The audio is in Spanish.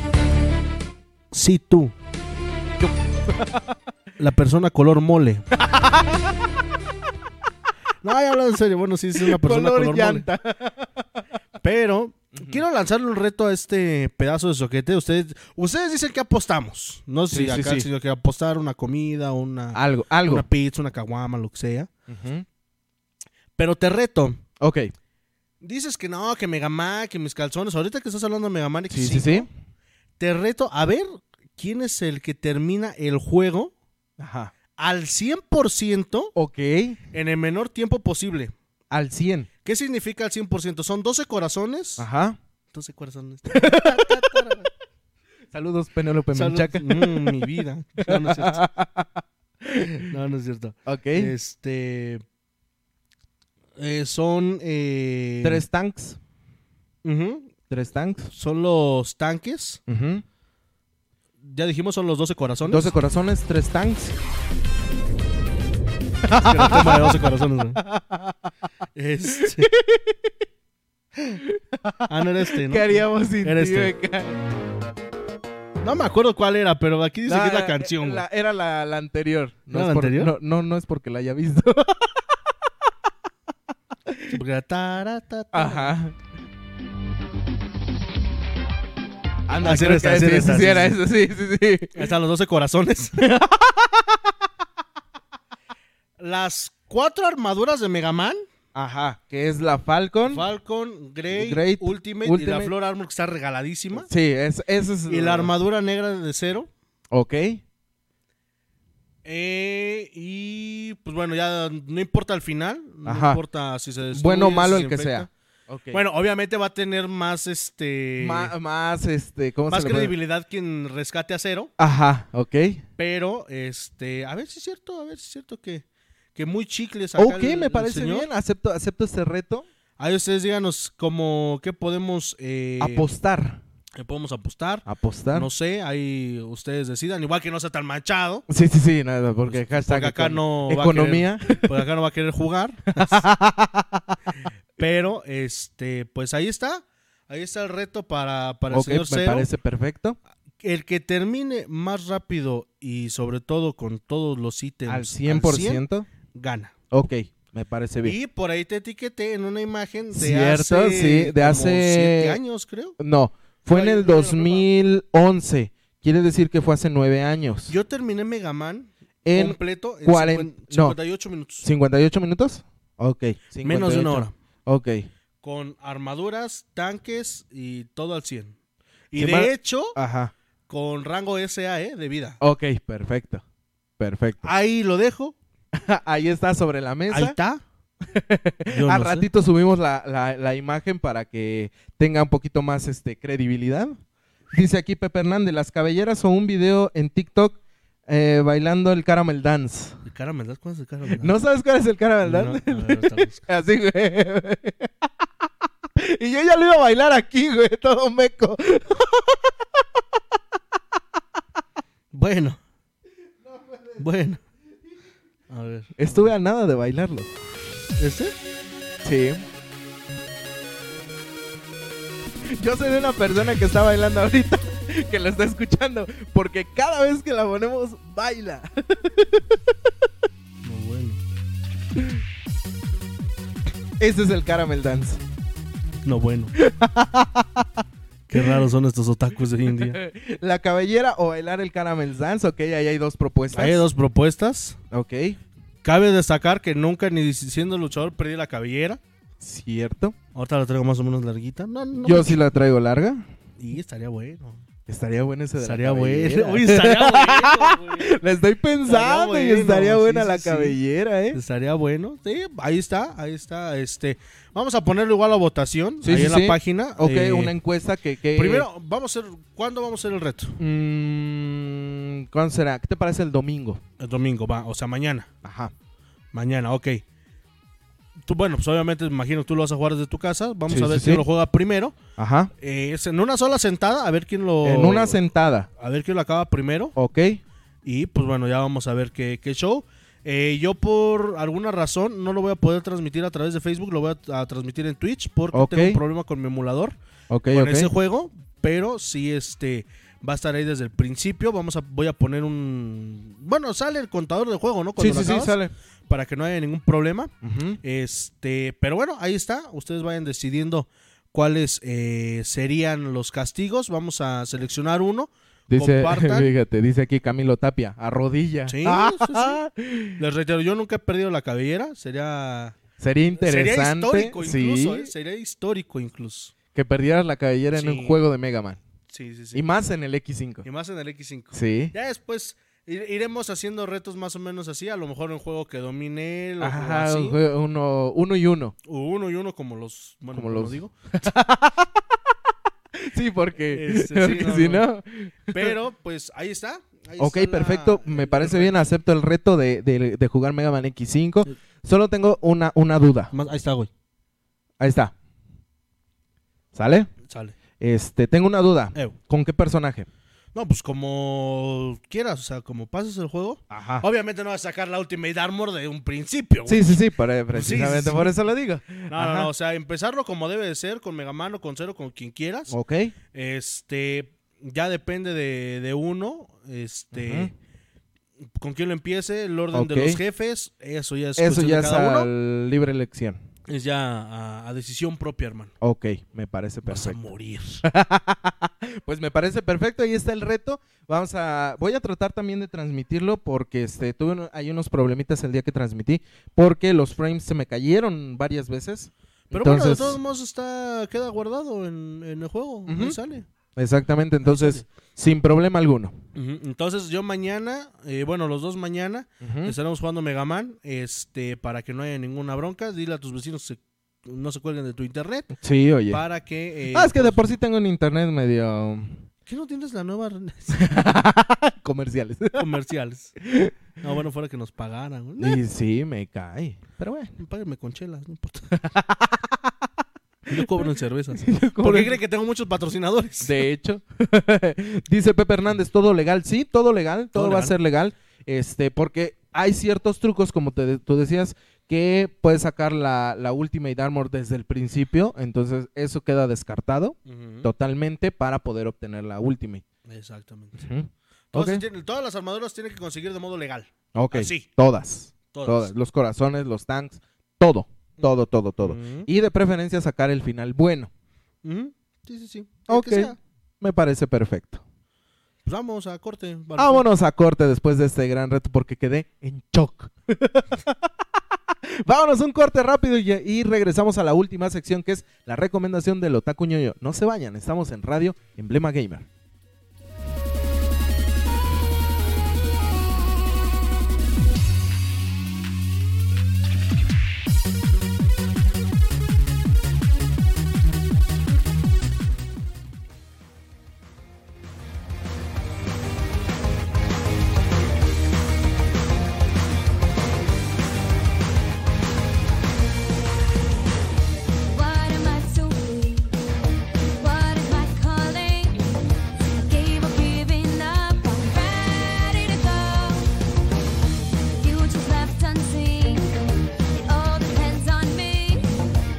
sí tú, la persona color mole. No, ya hablo en serio, bueno, sí, es una persona color, mole. Pero quiero lanzarle un reto a este pedazo de soquete. Ustedes, ustedes dicen que apostamos. No sé Sí, si sí, acá, sí. Ah, sino que apostar una comida, una... Algo, algo. Una pizza, una caguama, lo que sea. Pero te reto. Ok. Dices que no, que Mega Man, que mis calzones. Ahorita que estás hablando de Mega Man X5, Sí, sí, sí. te reto a ver quién es el que termina el juego Ajá. al 100% Ok. en el menor tiempo posible. Al 100. ¿Qué significa al 100%? Son 12 corazones. Ajá. 12 corazones. Saludos, Penélope Salud. Menchaca. Mm, mi vida. No, no es cierto. No, no es cierto. Ok. Este. eh, son. eh, Tres tanks. ujú, Tres tanks. son los tanques. Ujú. Ya dijimos son los 12 corazones. 12 corazones, tres tanques. Que era el tema de 12 corazones, güey. Este. Ah, no era este, ¿no? ¿Qué haríamos sin Era ti, este. beca? No me acuerdo cuál era, pero aquí dice que es la No, canción, güey. la- Era la, la anterior. No ¿Era es la por- anterior? no- no, no es porque la haya visto. Porque era tara, ta, ta. Ajá. Anda, Así Ah, creo era que esta, así era sí, esta, sí, Ah, sí, era sí. eso, sí, sí, sí. Ahí están los 12 corazones. Las cuatro armaduras de Mega Man: Ajá, que es la Falcon. Falcon, Grey, Great, Ultimate, y la Ultimate. Flor Armor que está regaladísima. sí, es, eso es... Y la armadura negra de cero. Ok. Eh, y pues bueno, ya no importa el final, no Ajá. importa si se destruye, Bueno o malo si el se que sea. Ok. Bueno, obviamente va a tener más este Ma- más, este, ¿cómo más se le puede- credibilidad quien rescate a cero, Ajá, ok. pero este, a ver si es cierto, a ver si es cierto que que muy chicles acá Ok, el- me el parece señor. bien, acepto, acepto este reto. Ahí ustedes díganos como qué podemos eh, Apostar. Le podemos apostar. Apostar. No sé, ahí ustedes decidan. Igual que no sea tan manchado. Sí, sí, sí, nada, porque hashtag Pues, Porque acá econ- no va a economía. Pues acá no va a querer jugar. Pero, este, pues ahí está. Ahí está el reto para, para el Ok, me señor Cero. parece perfecto. El que termine más rápido y sobre todo con todos los ítems Al 100%, 100%. gana. Ok, me parece bien. Y por ahí te etiqueté en una imagen de Cierto, hace sí, de como hace- siete años, creo. No, fue en Ay, el no, no, no, no. 2011. Quiere decir que fue hace nueve años. Yo terminé Mega Man en completo en cuaren- cincuenta- no. 58 minutos. 58 minutos. Ok. Menos de una 58. hora. Ok. Con armaduras, tanques y todo al 100. Y Sin de mal- hecho, Ajá. con rango SA, ¿eh? De vida. Ok, perfecto. Perfecto. Ahí lo dejo. Ah, Ahí está sobre la mesa. Ahí está. Yo Al no sé. ratito subimos la, la- la imagen para que tenga un poquito más este, credibilidad. Dice aquí Pepe Hernández, las cabelleras o un video en TikTok eh, bailando el caramel dance. ¿El caramel dance? ¿Cuál es el caramel dance? ¿No sabes cuál es el caramel No, dance? a ver, ahorita busco. Así, güey. Y yo ya lo iba a bailar aquí, güey, todo meco. bueno. Bueno. A ver. Estuve a nada de bailarlo. ¿Este? Sí. Yo soy de una persona que está bailando ahorita, que lo está escuchando, porque cada vez que la ponemos, baila. No, bueno. Ese es el caramel dance. No, bueno. Qué raros son estos otakus de hoy en día. La cabellera o bailar el caramel dance, ok, ahí hay dos propuestas. Hay dos propuestas. Ok, Cabe destacar que nunca, ni siendo luchador, perdí la cabellera. cierto. Ahorita la traigo más o menos larguita. No, no. Yo sí la traigo larga. Y estaría bueno. Estaría bueno ese de la Estaría cabellera. bueno. Uy, estaría bueno, güey. La estoy pensando Estaría y estaría bueno, buena sí, la sí, sí. cabellera, ¿eh? Estaría bueno. Sí, ahí está, ahí está. Este, vamos a ponerlo igual a votación Sí, ahí sí, en la sí. página. Ok, Eh, una encuesta que... que- Primero, vamos a hacer, ¿cuándo vamos a hacer el reto? Mm, ¿Cuándo será? ¿Qué te parece el domingo? El domingo, va, o sea, mañana. Ajá. Mañana, ok. Tú, bueno, pues obviamente, me imagino tú lo vas a jugar desde tu casa. Vamos Sí, a ver sí, quién sí. lo juega primero. Ajá. Eh, es en una sola sentada, a ver quién lo. En una sentada. A ver quién lo acaba primero. Ok. Y pues bueno, ya vamos a ver qué, qué show. Eh, yo por alguna razón no lo voy a poder transmitir a través de Facebook, lo voy a, a transmitir en Twitch porque Ok. tengo un problema con mi emulador, Ok, con ok. ese juego, pero sí este va a estar ahí desde el principio. Vamos a voy a poner un bueno, sale el contador del juego, ¿no? Sí, Cuando lo sí, sí, acabas, sale. para que no haya ningún problema. Ujú. Este, pero bueno, ahí está. Ustedes vayan decidiendo cuáles eh, serían los castigos. Vamos a seleccionar uno. Dice, Compartan. fíjate, dice aquí Camilo Tapia, a rodilla. Sí, sí, Ah, Les reitero, yo nunca he perdido la cabellera. Sería Sería interesante. Sería histórico incluso, sí, ¿eh? Sería histórico incluso. Que perdieras la cabellera en Sí. un juego de Mega Man. Sí, sí, Y sí. más en el Y, X5. más en el X5. Sí. Ya después i- iremos haciendo retos más o menos así. A lo mejor un juego que domine él o Ajá, así. un juego- uno, uno y uno. O uno y uno como los... Bueno, Como como los los- digo. Sí, porque, Este, sí, porque no, si no. no. Pero, pues, ahí está. Ahí Ok, está la- perfecto. Me el- parece bien. Acepto el reto de, de- de jugar Mega Man X5. Solo tengo una, una duda. Más- Ahí está, güey. Ahí está. ¿Sale? Sale. Este, tengo una duda. Ew. ¿Con qué personaje? No, pues como quieras. O sea, como pases el juego. Ajá. Obviamente no vas a sacar la Ultimate Armor de un principio, güey. Sí, sí, sí, para- sí, precisamente sí. por eso lo digo. No, Ajá. no, no, o sea, empezarlo como debe de ser, con Mega Man o con Cero, con quien quieras. Ok. Este, ya depende de, de uno, este, con quién lo empiece, el orden Ok. de los jefes, eso ya es Eso cuestión ya de es cada a uno. libre elección. Es ya a, a decisión propia, hermano. Ok, me parece Vas a perfecto. morir. Pues me parece perfecto, ahí está el reto. Vamos a voy a tratar también de transmitirlo porque este tuve un- hay unos problemitas el día que transmití porque los frames se me cayeron varias veces. Pero bueno, de Entonces- todos modos está, queda guardado en, en el juego, ahí Ujú. sale. Exactamente, entonces sin problema alguno. Ujú, Entonces yo mañana, eh, bueno, los dos mañana, estaremos jugando Mega Man, este, para que no haya ninguna bronca, dile a tus vecinos que no se cuelguen de tu internet. Sí, oye. Para que. eh, Ah, es que de por sí tengo en internet medio ¿Qué no tienes la nueva red comerciales. comerciales? No, bueno, fuera que nos pagaran. güey. y sí, me cae. Pero bueno. Páguenme con chelas, no importa. Yo cobro en cervezas. cobro ¿Por qué en- cree que tengo muchos patrocinadores? De hecho, dice Pepe Hernández, todo legal, sí, todo legal, todo, Todo va a legal. ser legal, este, porque hay ciertos trucos, como te, tú decías, que puedes sacar la, la Ultimate Armor desde el principio, entonces eso queda descartado Ujú. totalmente para poder obtener la Ultimate. Exactamente. Ujú. Entonces, Ok. tiene- todas las armaduras tienen que conseguir de modo legal. Ok, Así. todas, Todas. todas, los corazones, los tanks, todo, todo, todo, todo. Ujú. Y de preferencia sacar el final bueno, Ujú. Sí, sí, sí. El Ok. que sea. me parece perfecto. Pues vamos a corte. Ah, Vale. Vámonos a corte después de este gran reto porque quedé en shock. Vámonos un corte rápido y, y regresamos a la última sección que es la recomendación del Otaku Ñoño. No se vayan, estamos en Radio Emblema Gamer. What am I doing? What is my calling? Oh,